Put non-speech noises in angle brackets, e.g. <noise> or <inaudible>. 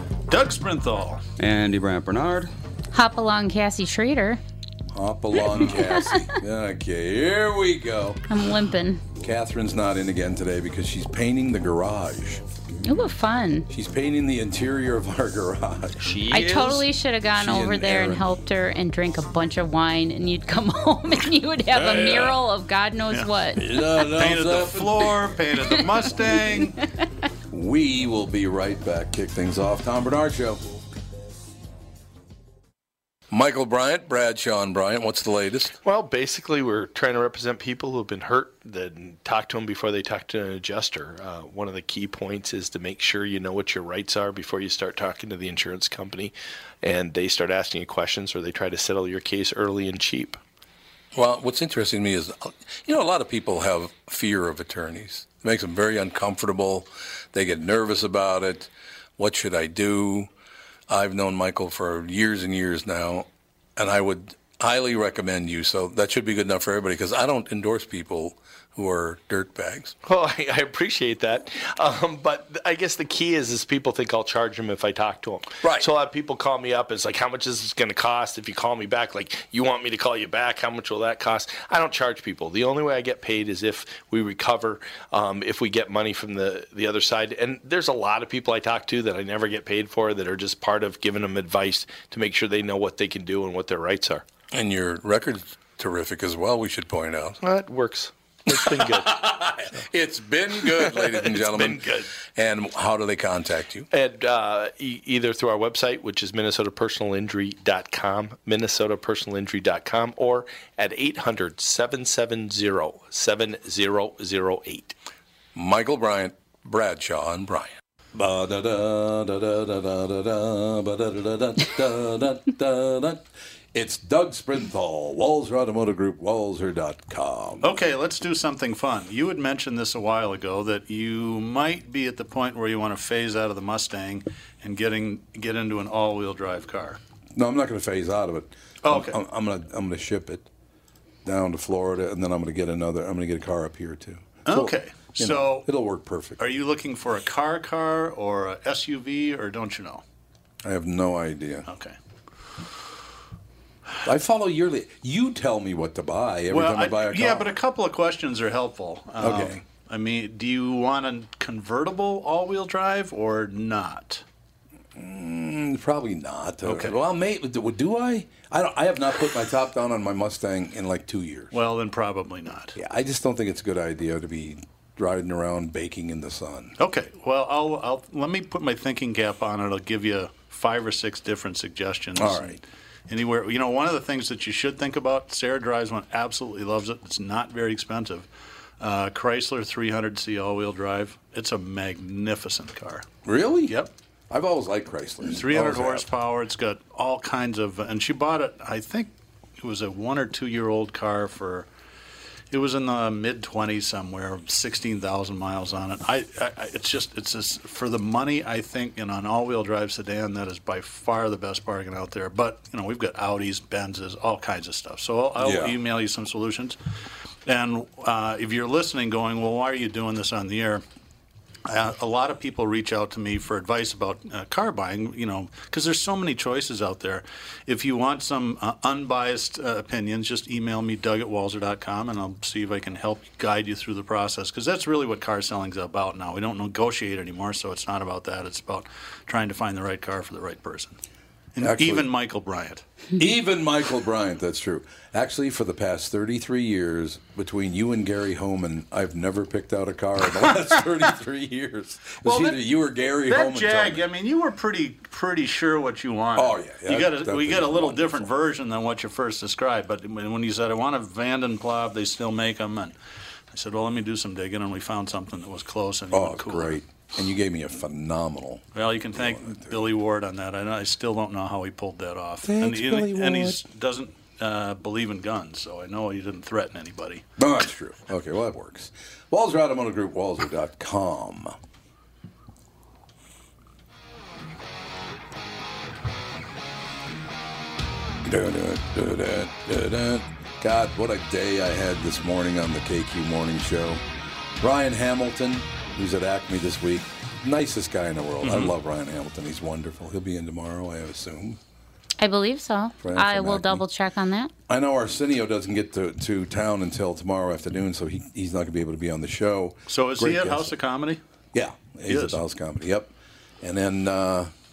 Doug Sprinthal. Andy Brandt Bernard. Hop along, Cassie Schrader. Hop Along <laughs> Cassie. Okay, here we go. I'm limping. Catherine's not in again today because she's painting the garage. Ooh, fun. She's painting the interior of our garage. She I is- totally should have gone She over and there and Aaron. helped her and drank a bunch of wine, and you'd come <laughs> home and you would have a mural of God knows <laughs> what. painted the floor, painted the <laughs> Mustang. We will be right back. Kick things off. Tom Bernard Show. Michael Bryant, Brad Sean Bryant, what's the latest? Well, basically, we're trying to represent people who have been hurt, then talk to them before they talk to an adjuster. Uh, one of the key points is to make sure you know what your rights are before you start talking to the insurance company and they start asking you questions or they try to settle your case early and cheap. Well, what's interesting to me is, you know, a lot of people have fear of attorneys. It makes them very uncomfortable. They get nervous about it. What should I do? I've known Michael for years and years now, and I would highly recommend you. So that should be good enough for everybody because I don't endorse people who are dirtbags. <laughs> Well, Oh, I, I appreciate that, um, but th- I guess the key is is people think I'll charge them if I talk to them. Right. So a lot of people call me up. It's like, how much is this going to cost if you call me back? Like, you want me to call you back? How much will that cost? I don't charge people. The only way I get paid is if we recover, um, if we get money from the the other side. And there's a lot of people I talk to that I never get paid for that are just part of giving them advice to make sure they know what they can do and what their rights are. And your record's terrific as well, we should point out. Well, it works. It's been good. <laughs> It's been good, ladies and gentlemen. been good. And how do they contact you? And uh, e- either through our website, which is minnesotapersonalinjury.com, minnesotapersonalinjury.com, or at 800-770-7008. Michael Bryant, Bradshaw, and Bryant. It's Doug Sprinthal, Walzer Automotive Group, Walzer.com. Okay, let's do something fun. You had mentioned this a while ago that you might be at the point where you want to phase out of the Mustang and getting get into an all-wheel drive car. No, I'm not going to phase out of it. Oh, I'm- okay. I'm, I'm going to I'm going to ship it down to Florida, and then I'm going to get another. I'm going to get a car up here too. Okay, you so- it'll work perfect. Are you looking for a car car or a SUV or don't you know? I have no idea. Okay. I follow your lead. You tell me what to buy every well, time I, I- buy a car. yeah, but a couple of questions are helpful. Um, Okay. I mean, do you want a convertible all-wheel drive or not? probably not. Uh, Okay. Well, maybe do, do I? I don't. I have not put my top down on my Mustang in like two years. Well, then probably not. Yeah, I just don't think it's a good idea to be riding around baking in the sun. Okay. Well, I'll, I'll let me put my thinking cap on it. I'll give you five or six different suggestions. All right. Anywhere, you know, one of the things that you should think about. Sarah drives one, absolutely loves it. It's not very expensive. Uh, Chrysler 300C all-wheel drive. It's a magnificent car. Really? Yep. I've always liked Chrysler. 300 Always have. horsepower. It's got all kinds of, and she bought it. I think it was a one or two year old car for. It was in the mid 20s somewhere, 16,000 miles on it. I, I, I- it's just, it's just for the money. I think in an all-wheel drive sedan, that is by far the best bargain out there. But you know, we've got Audis, Benzes, all kinds of stuff. So I'll, I'll Yeah. email you some solutions. And uh, if you're listening, going, well, why are you doing this on the air? Uh, a lot of people reach out to me for advice about uh, car buying, you know, because there's so many choices out there. If you want some uh, unbiased uh, opinions, just email me, doug at walzer.com, and I'll see if I can help guide you through the process. Because that's really what car selling's about now. We don't negotiate anymore, so it's not about that. It's about trying to find the right car for the right person. And Actually- even Michael Bryant. Even Michael Bryant, that's true. Actually, for the past 33 years, between you and Gary Homan, I've never picked out a car in the <laughs> last 33 years. It was Well, either that- you or Gary That Homan. told Jag, me. I mean, you were pretty pretty sure what you wanted. Oh, yeah, yeah, you that- got that a, we thing got a is little wonderful. different version than what you first described. But when when you said I want a Vandenplav, they still make them, and I said, well, let me do some digging, and we found something that was close and Oh, even cooler. great. And you gave me a phenomenal. Well, you can thank Billy Ward on that. I, know, I still don't know how he pulled that off. and Thanks, he, Billy and he Ward. doesn't uh, believe in guns, so I know he didn't threaten anybody. No, that's true. Okay, well, that works. Walzer Automotive Group, walzer.com. God, what a day I had this morning on the KQ Morning Show. Ryan Hamilton, who's at Acme this week, nicest guy in the world. I love Ryan Hamilton. He's wonderful. He'll be in tomorrow, I assume. I believe so. Fran I from will Acme. double check on that. I know Arsenio doesn't get to, to town until tomorrow afternoon, so he, he's not going to be able to be on the show. So is Great he at guest. House of Comedy? Yeah, he's is. at the House Comedy. Yep. And then uh,